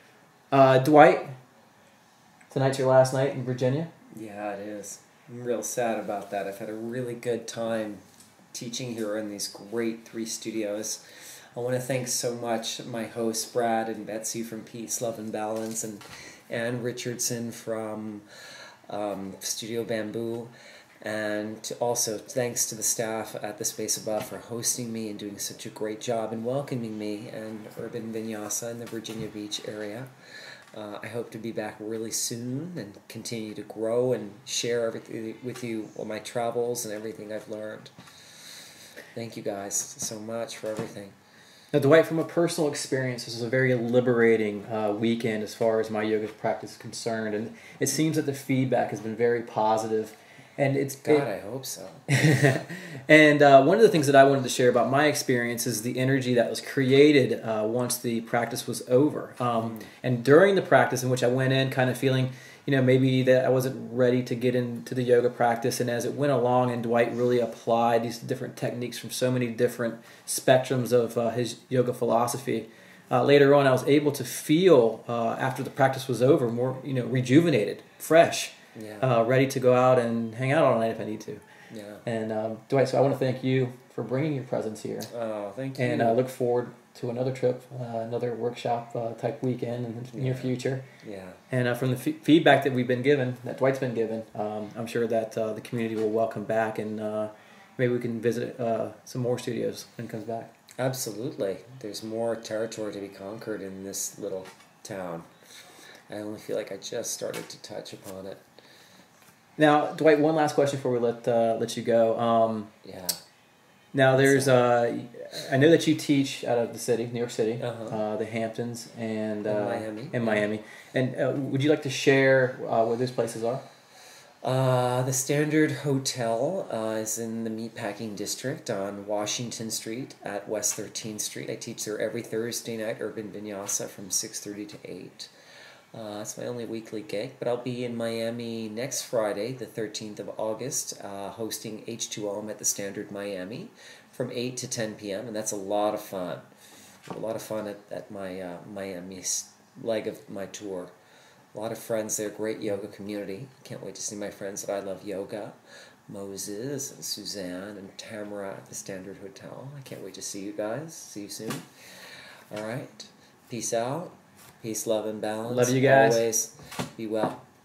Uh, Dwight, tonight's your last night in Virginia. Yeah, it is. I'm real sad about that. I've had a really good time teaching here in these great three studios. I want to thank so much my hosts, Brad and Betsy from Peace, Love, and Balance, and Ann Richardson from um, Studio Bamboo. And also thanks to the staff at the Space Above for hosting me and doing such a great job and welcoming me and Urban Vinyasa in the Virginia Beach area. Uh, I hope to be back really soon and continue to grow and share everything with you, all my travels and everything I've learned. Thank you guys so much for everything. Now, Dwight, from a personal experience, this was a very liberating uh, weekend as far as my yoga practice is concerned, and it seems that the feedback has been very positive and it's God, it, I hope so. and uh, one of the things that I wanted to share about my experience is the energy that was created uh, once the practice was over, um, mm. and during the practice in which I went in, kind of feeling, you know, maybe that I wasn't ready to get into the yoga practice, and as it went along, and Dwight really applied these different techniques from so many different spectrums of uh, his yoga philosophy. Uh, later on, I was able to feel uh, after the practice was over more, you know, rejuvenated, fresh yeah. uh, ready to go out and hang out all night if I need to. Yeah. And um, Dwight, so I want to thank you for bringing your presence here. Oh, thank you. And I uh, look forward to another trip, uh, another workshop uh, type weekend in the yeah. near future. Yeah. And uh, from the f- feedback that we've been given, that Dwight's been given, um, I'm sure that uh, the community will welcome back and uh, maybe we can visit uh, some more studios when it comes back. Absolutely. There's more territory to be conquered in this little town. I only feel like I just started to touch upon it. Now, Dwight, one last question before we let uh, let you go. Um, yeah. Now, there's uh, I know that you teach out of the city, New York City, uh-huh. uh, the Hamptons, and, uh, Miami. And Miami. And uh, would you like to share uh, where those places are? Uh, the Standard Hotel uh, is in the Meatpacking District on Washington Street at West 13th Street. I teach there every Thursday night, Urban Vinyasa, from 6.30 to 8. Uh, it's my only weekly gig, but I'll be in Miami next Friday, the 13th of August, uh, hosting H2O at the Standard Miami from 8 to 10 p.m., and that's a lot of fun. A lot of fun at, at my uh, Miami leg of my tour. A lot of friends there, great yoga community. Can't wait to see my friends that I love yoga. Moses and Susanne and Tamara at the Standard Hotel. I can't wait to see you guys. See you soon. All right. Peace out. Peace, love, and balance. Love you guys. Always be well.